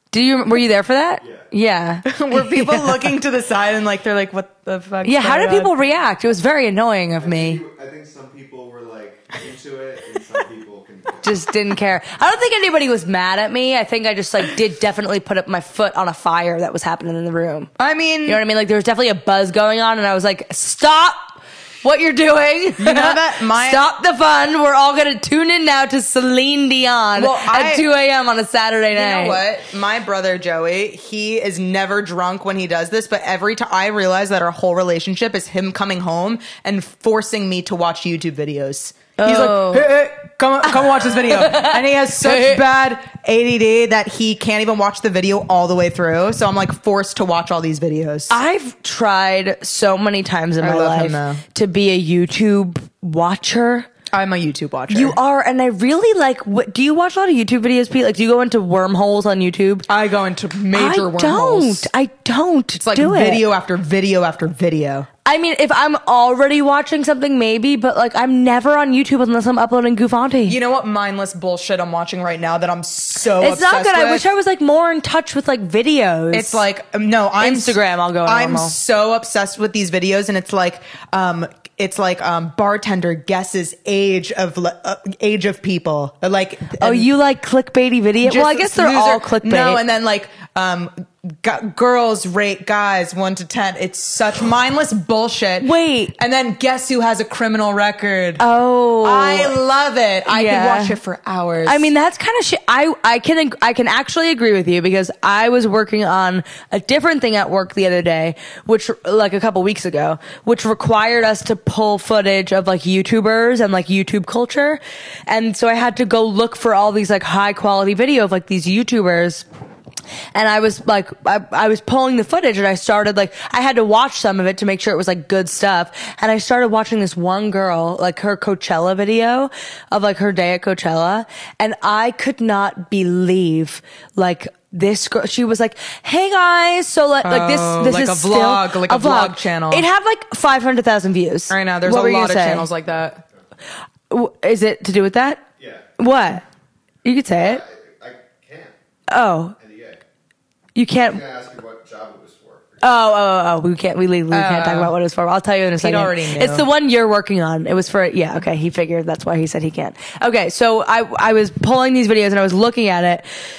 Do you were you there for that? Yeah. Yeah. Were people looking to the side and like they're like, what the fuck? Yeah, how did people react? It was very annoying of me. You- I think some people were like into it, and some people can. Just didn't care. I don't think anybody was mad at me. I think I just like did definitely put up my foot on a fire that was happening in the room. I mean, You know what I mean? Like there was definitely a buzz going on, and I was like, "Stop what you're doing! You know that my- stop the fun. We're all gonna tune in now to Celine Dion Well, I- at 2 a.m. on a Saturday You night. know what? My brother Joey, he is never drunk when he does this, but every time I realize that our whole relationship is him coming home and forcing me to watch YouTube videos. He's Oh. like, hey, hey, come, come watch this video. and he has such Hey. bad ADD that he can't even watch the video all the way through. So I'm like forced to watch all these videos. I've tried so many times in I my love him, life though. to be a YouTube watcher. I'm a YouTube watcher. You are, and I really like. What, do you watch a lot of YouTube videos, Pete? Like, do you go into wormholes on YouTube? I go into major wormholes. I wormholes. don't. I don't. It's like do it. video after video after video. I mean, if I'm already watching something, maybe, but like, I'm never on YouTube unless I'm uploading Guffanti. You know what mindless bullshit I'm watching right now that I'm so it's not good. I wish I was like more in touch with like videos. It's like um, no, I'm Instagram, I'll go I'm normal. so obsessed with these videos, and it's like um, it's like um, bartender guesses age of uh, age of people. Like oh, you like clickbait video? Well, I guess they're loser- all clickbait. No, and then like um, gu- girls rate guys one to ten. It's such mindless bullshit. Wait. and then guess who has a criminal record? oh, I love it. I Yeah. could watch it for hours. I mean, that's kind of shit. I I can I can actually agree with you because I was working on a different thing at work the other day, which like a couple weeks ago, which required us to pull footage of like YouTubers and like YouTube culture, and so I had to go look for all these like high quality video of like these YouTubers. And I was like, I, I was pulling the footage and I started like, I had to watch some of it to make sure it was like good stuff. And I started watching this one girl, like her Coachella video of like her day at Coachella. And I could not believe like, this girl, she was like, "Hey guys, so like, like this, Oh, this like is a still vlog, like a vlog channel. It had like five hundred thousand views. right now there's What a lot of say? channels like that is it to do with that? Yeah. What? You could say it. I, I can't. Oh, NDA. You can't. You what job it was for. Oh, oh, oh, oh, we can't, we legally can't talk Oh. about what it was for. I'll tell you in a second. already knew. It's the one you're working on. It was for, yeah, okay, he figured that's why he said he can't. Okay, so I, I was pulling these videos and I was looking at it